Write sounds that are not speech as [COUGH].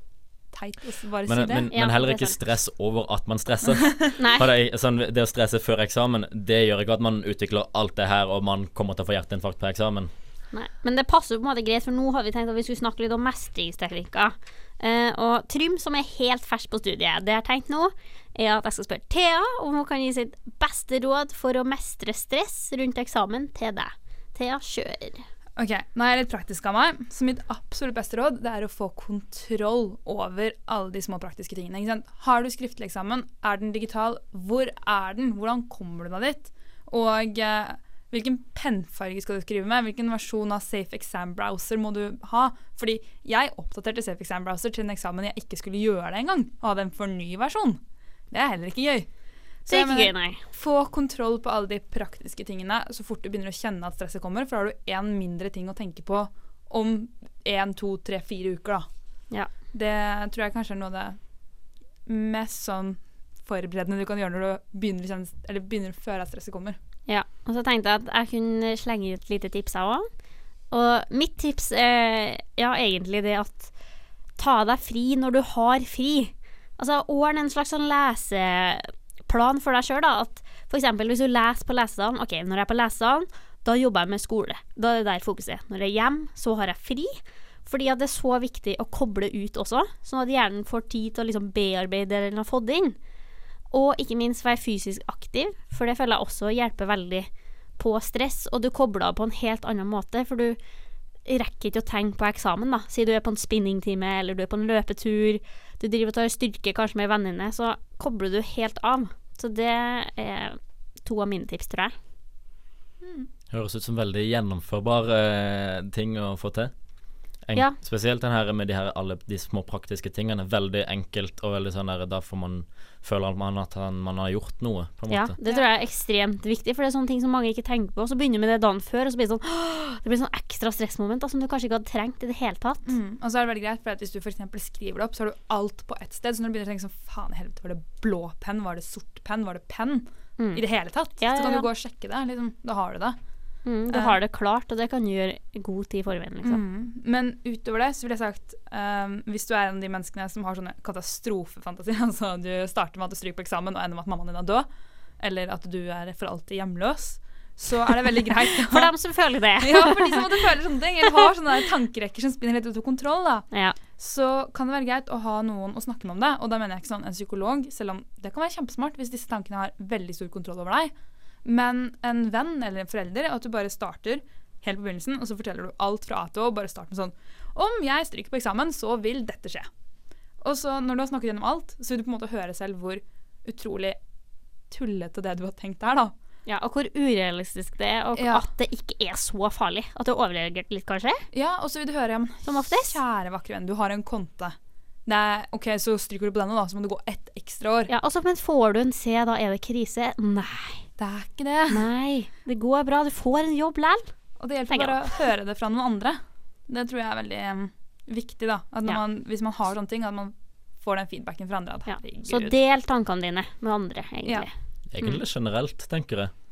teit å bare Men, si det. men, men heller ikke stress over at man stresser. [LAUGHS] Nei. For det, sånn, det å stresse før eksamen, det gjør ikke at man utvikler alt det her og man kommer til å få hjerteinfarkt på eksamen. Nei, men det passer jo på en måte greit, for nå har vi tenkt at vi skulle snakke litt om mestringsteknikker. Uh, og Trym, som er helt fersk på studiet, det jeg har tenkt nå, er at jeg skal spørre Thea om hun kan gi sitt beste råd for å mestre stress rundt eksamen til deg. Thea, kjør. Ok, Nå er jeg litt praktisk av meg, så mitt absolutt beste råd det er å få kontroll over alle de små praktiske tingene. Ikke sant? Har du skriftlig eksamen? Er den digital? Hvor er den? Hvordan kommer du deg dit? Og eh, hvilken pennfarge skal du skrive med? Hvilken versjon av Safe Exam Browser må du ha? Fordi jeg oppdaterte Safe Exam Browser til en eksamen jeg ikke skulle gjøre det engang. Og hadde en for ny versjon. Det er heller ikke gøy. Det er ikke gøy, nei. Få kontroll på alle de praktiske tingene så fort du begynner å kjenne at stresset kommer, for da har du én mindre ting å tenke på om én, to, tre, fire uker, da. Ja. Det tror jeg kanskje er noe av det mest sånn forberedende du kan gjøre når du begynner, å kjenne- eller begynner før at stresset kommer. Ja, og så tenkte jeg at jeg kunne slenge ut et lite tips jeg òg. Og mitt tips er ja, egentlig det at ta deg fri når du har fri. Altså ordne en slags sånn leseplan for deg sjøl, da. At eksempel hvis du leser på lesesalen OK, når jeg er på lesesalen, da jobber jeg med skole. Da er det der fokuset er. Når jeg er hjemme, så har jeg fri. Fordi at det er så viktig å koble ut også, sånn at hjernen får tid til å liksom bearbeide det den har fått inn. Og ikke minst være fysisk aktiv, for det føler jeg også hjelper veldig på stress. Og du kobler av på en helt annen måte, for du rekker ikke å tenke på eksamen. da Si du er på en spinningtime, eller du er på en løpetur, du driver og tar styrke kanskje med vennene, så kobler du helt av. Så det er to av mine tips, tror jeg. Høres ut som veldig gjennomførbare eh, ting å få til. En, Ja. Spesielt den her med de her alle de små praktiske tingene. Veldig enkelt og veldig sånn der Da får man føler man at han, man har gjort noe, på en Ja, det tror jeg er ekstremt viktig, for det er sånne ting som mange ikke tenker på. Og Så begynner vi med det dagen før, og så blir det sånn Det blir sånn ekstra stressmoment da, som du kanskje ikke hadde trengt i det hele tatt. Mm. Og så er det veldig greit, for at hvis du eksempel skriver det opp, så har du alt på ett sted. Så når du begynner å tenke sånn Faen i helvete, var det blå penn? Var det sort penn? Var det penn? Mm. I det hele tatt. Ja, Så ja, kan du gå og sjekke det. Liksom. Da har du det. Mm, du Eh. har det klart, og det kan du gjøre god tid i forveien, liksom. Mm. Men utover det så ville jeg sagt um, Hvis du er en av de menneskene som har sånne katastrofefantasi, [LAUGHS] altså du starter med at du stryker på eksamen og ender med at mammaen din er død, eller at du er for alltid hjemløs, så er det veldig greit [LAUGHS] Da. For dem som føler det. ja, for de som måtte føle sånne ting, eller har sånne tankerekker som spinner litt ut av kontroll, da. Ja. Så kan det være greit å ha noen å snakke med om det. Og da mener jeg ikke sånn en psykolog, selv om det kan være kjempesmart hvis disse tankene har veldig stor kontroll over deg. Men en venn eller en forelder, at du bare starter helt på begynnelsen, og så forteller du alt fra A til Å. Bare start med sånn Om jeg stryker på eksamen, så vil dette skje. Og så når du har snakket gjennom alt, så vil du på en måte høre selv hvor utrolig tullete det du har tenkt er, da. Ja, og hvor urealistisk det er, og Ja. at det ikke er så farlig. At du har overreagert litt, kanskje? Ja, og så vil du høre igjen. Som oftest. Kjære vakre venn, du har en konte. Det er, ok, Så stryker du på denne, da, så må du gå ett ekstra år. Ja, altså, Men får du en C, da er det krise? Nei. Det er ikke det. Nei, det går bra. Du får en jobb likevel. Og det hjelper bare å høre det fra noen andre. Det tror jeg er veldig um, viktig, da. At når Ja. man, hvis man har sånne ting, at man får den feedbacken fra andre. At, herregud. Så del tankene dine med andre, egentlig. Egentlig generelt, tenker jeg.